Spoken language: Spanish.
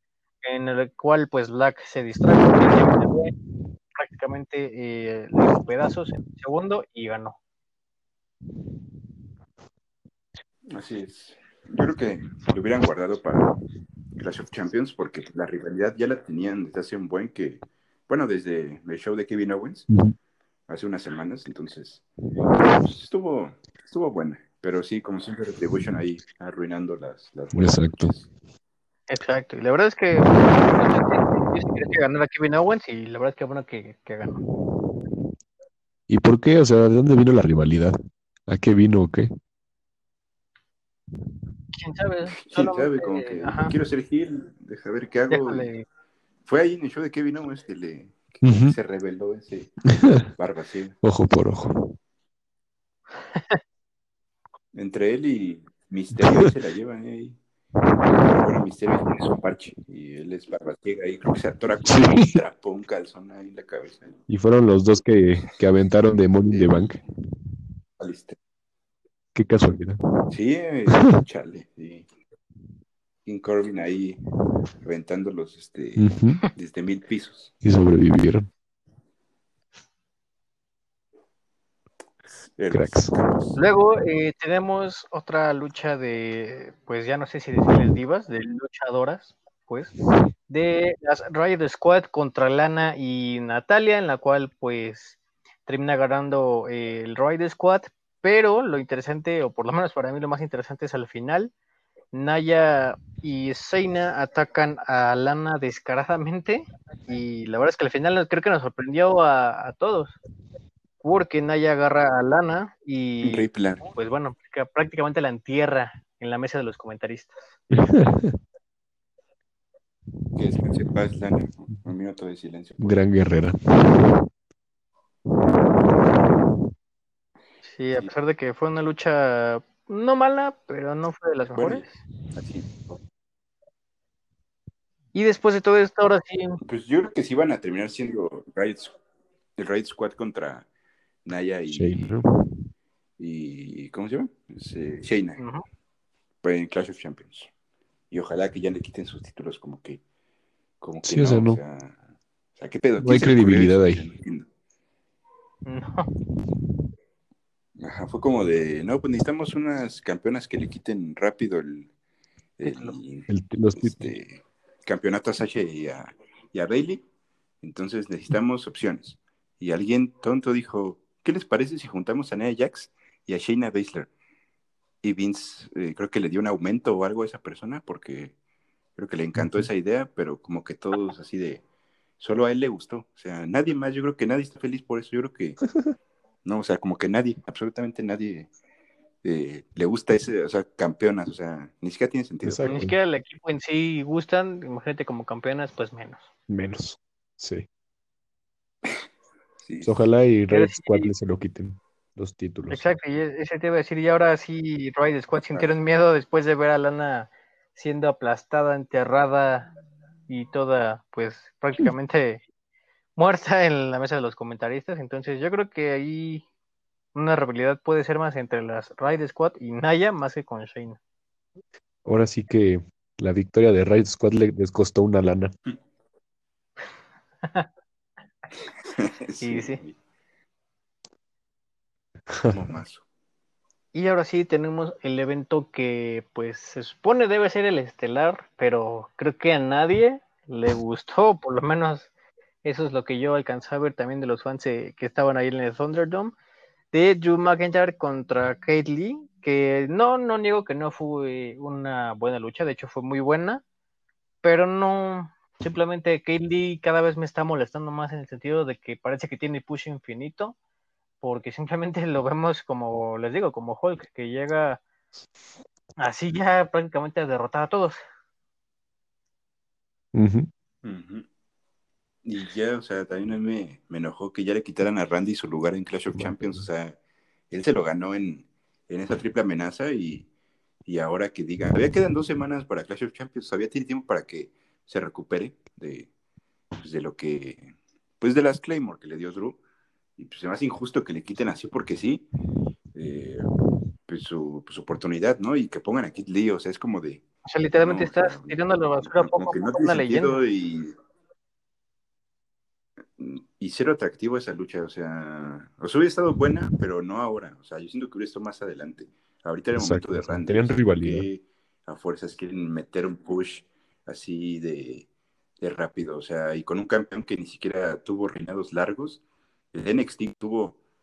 en el cual, pues, Black se distrajo, prácticamente eh, le pedazos en un segundo y ganó. Así es. Yo creo que lo hubieran guardado para Clash of Champions porque la rivalidad ya la tenían desde hace un buen que, bueno, desde el show de Kevin Owens hace unas semanas, entonces pues, estuvo, estuvo buena, pero sí, como siempre, Retribution ahí arruinando las, las Exacto. Exacto, y la verdad es que yo que ganara Kevin Owens y la verdad es que bueno que, que ganó. ¿Y por qué? O sea, ¿de dónde vino la rivalidad? ¿A qué vino o qué? quién sabe. ¿Quién solamente- sabe? Como que ajá, quiero ser Gil, deja ver qué hago. déjale. Fue ahí en el show de Kevin Owens que le que se reveló ese barba ciega. Ojo por ojo. Entre él y Misterio se la llevan ¿eh? ahí. Bueno, Misterio tiene su parche y él es ciega ahí, creo que se atora con un trapo, un calzón ahí en la cabeza. Y fueron los dos que, que aventaron de Money the Bank. Alistair. Qué casualidad. Sí, eh, chale, sí. King Corbin ahí reventándolos este, desde mil pisos. Y sobrevivieron. Cracks. Luego eh, tenemos otra lucha de, pues ya no sé si decirles divas, de luchadoras, pues, de las Riot Squad contra Lana y Natalia, en la cual pues termina ganando eh, el Riot Squad, pero lo interesante, o por lo menos para mí lo más interesante es al final, Naya y Seina atacan a Lana descaradamente y la verdad es que al final creo que nos sorprendió a, a todos, porque Naya agarra a Lana y pues bueno, prácticamente la entierra en la mesa de los comentaristas. Que descanse paz, Lana. Un minuto de silencio. Gran guerrera. Sí, a pesar de que fue una lucha no mala, pero no fue de las Bueno. mejores. Así. Y después de todo esto, ahora sí, Pues yo creo que sí van a terminar siendo Riot, el Riot Squad contra Naya y, Shayna. y ¿cómo se llama? Es, eh, Shayna, ujú, pues, en Clash of Champions. Y ojalá que ya le quiten sus títulos como que como que Sí, no, o sea, no. o sea, o sea, qué pedo. No hay ¿Quién se le ocurrió credibilidad ahí. No Ajá, fue como de, no, pues necesitamos unas campeonas que le quiten rápido el, el, El- los títulos. este, campeonato a Sasha y a, y a Bailey. Entonces necesitamos opciones. Y alguien tonto dijo, ¿qué les parece si juntamos a Nia Jax y a Shayna Baszler? Y Vince eh, creo que le dio un aumento o algo a esa persona porque creo que le encantó esa idea, pero como que todos así de, solo a él le gustó. O sea, nadie más, yo creo que nadie está feliz por eso. Yo creo que, no, o sea, como que nadie, absolutamente nadie eh, le gusta ese, o sea, campeonas, o sea, ni siquiera tiene sentido. Exacto. ni siquiera el equipo en sí gustan, imagínate como campeonas, pues menos. Menos. Sí. Sí, Pues ojalá y Red sí- Squad le se lo quiten los títulos. Exacto, y e- ese te iba a decir, y ahora sí, Riot Squad sintieron miedo después de ver a Lana siendo aplastada, enterrada y toda, pues prácticamente muerta en la mesa de los comentaristas. Entonces, yo creo que ahí una rivalidad puede ser más entre las Riot Squad y Naya más que con Shayna. Ahora sí que la victoria de Riot Squad le les costó una lana. Sí, sí. Momazo. Y ahora sí tenemos el evento que pues se supone debe ser el estelar, pero creo que a nadie le gustó, por lo menos eso es lo que yo alcancé a ver también de los fans eh, que estaban ahí en el Thunderdome, de Drew McIntyre contra Kate Lee, que no, no niego que no fue una buena lucha, de hecho fue muy buena, pero no, simplemente Kate Lee cada vez me está molestando más en el sentido de que parece que tiene push infinito porque simplemente lo vemos como, les digo, como Hulk, que llega así ya prácticamente a derrotar a todos. Y ya, o sea, también a mí me, me enojó que ya le quitaran a Randy su lugar en Clash of Champions. O sea, él se lo ganó en, en esa triple amenaza y, y ahora que diga, todavía quedan dos semanas para Clash of Champions, todavía tiene tiempo para que se recupere de, pues, de lo que, pues de las Claymore que le dio Drew. Y pues se me hace injusto que le quiten así porque sí, eh, pues su, pues, su oportunidad, ¿no? Y que pongan a Kid Lee, o sea, es como de... O sea, literalmente no, o sea, estás tirando a la basura como poco que a no una leyenda. y, y cero atractivo esa lucha, o sea, o sea, hubiera estado buena, pero no ahora, o sea, yo siento que hubiera estado más adelante. Ahorita era el Exacto, momento de Randy. tenían rivalidad. que a fuerzas quieren meter un push así de, de rápido, o sea, y con un campeón que ni siquiera tuvo reinados largos, el NXT tuvo